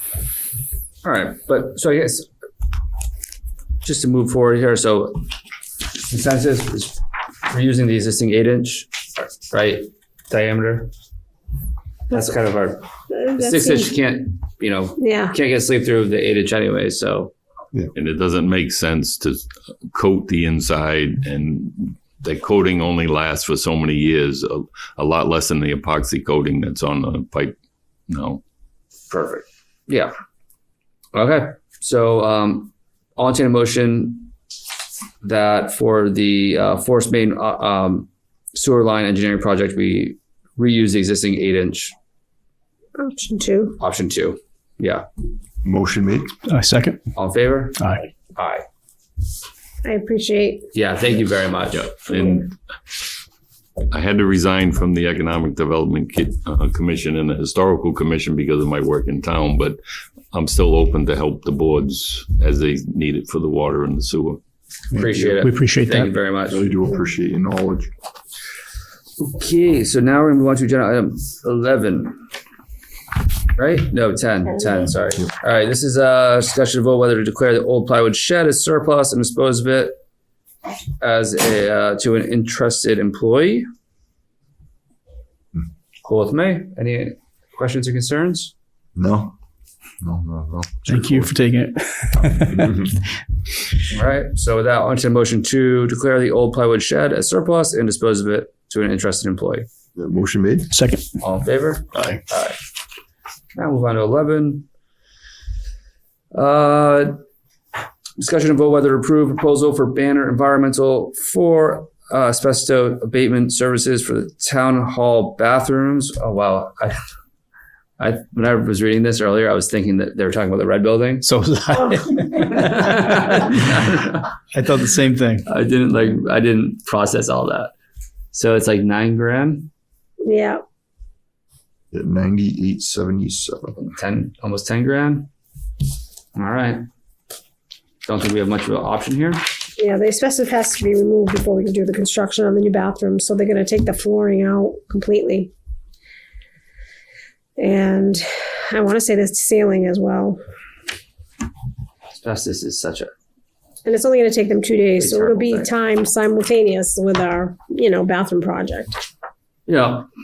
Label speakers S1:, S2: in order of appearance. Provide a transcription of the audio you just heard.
S1: All right, but so I guess just to move forward here, so consensus is we're using the existing eight inch, right, diameter. That's kind of our
S2: That
S1: six inch
S2: seems-
S1: can't, you know,
S2: Yeah,
S1: can't get sleep through the eight inch anyway, so
S3: And it doesn't make sense to coat the inside and the coating only lasts for so many years, a, a lot less than the epoxy coating that's on the pipe now.
S1: perfect. Yeah. Okay, so um I'll entertain a motion that for the uh force main uh, um sewer line engineering project, we reuse the existing eight inch
S2: option two.
S1: option two. Yeah.
S4: Motion made.
S5: I second.
S1: All in favor?
S5: Aye.
S1: Aye.
S2: I appreciate.
S1: Yeah, thank you very much.
S3: And I had to resign from the Economic Development Ki- uh, Commission and the Historical Commission because of my work in town, but I'm still open to help the boards as they need it for the water and the sewer.
S1: Appreciate
S5: We
S1: it.
S5: appreciate
S1: Thank you
S5: that.
S1: very much.
S4: Really do appreciate your knowledge.
S1: Okay, so now we're gonna move on to agenda item eleven. Right? No, 10. 10, sorry. All right, this is a discussion of vote whether to declare the old plywood shed as surplus and dispose of it as a, uh, to an interested employee.
S5: Hmm.
S1: Cool with me. Any questions or concerns?
S4: No. No, no, no.
S5: Thank you for taking it.
S1: All right, so with that, on to motion to declare the old plywood shed as surplus and dispose of it to an interested employee.
S4: Motion made.
S5: Second.
S1: All in favor?
S4: Aye.
S1: Aye. Now move on to eleven. Uh, discussion of vote whether to approve proposal for Banner Environmental for uh, asbestos abatement services for the town hall bathrooms. Oh wow, I, I when I was reading this earlier, I was thinking that they were talking about the red building.
S5: So was I.
S1: I
S5: I thought the same thing.
S1: didn't like. I didn't process all that. So it's like nine grand,
S2: Yeah,
S4: Ninety-eight seventy-seven.
S1: ten, almost ten grand. All right. Don't think we have much of an option here.
S2: yeah, the asbestos has to be removed before we can do the construction on the new bathroom, so they're gonna take the flooring out completely. And I wanna say the ceiling as well,
S1: Asbestos is such a
S2: and it's only gonna take them two days, so it'll be
S1: Terrible
S2: time simultaneous with our, you know, bathroom project.
S1: yeah.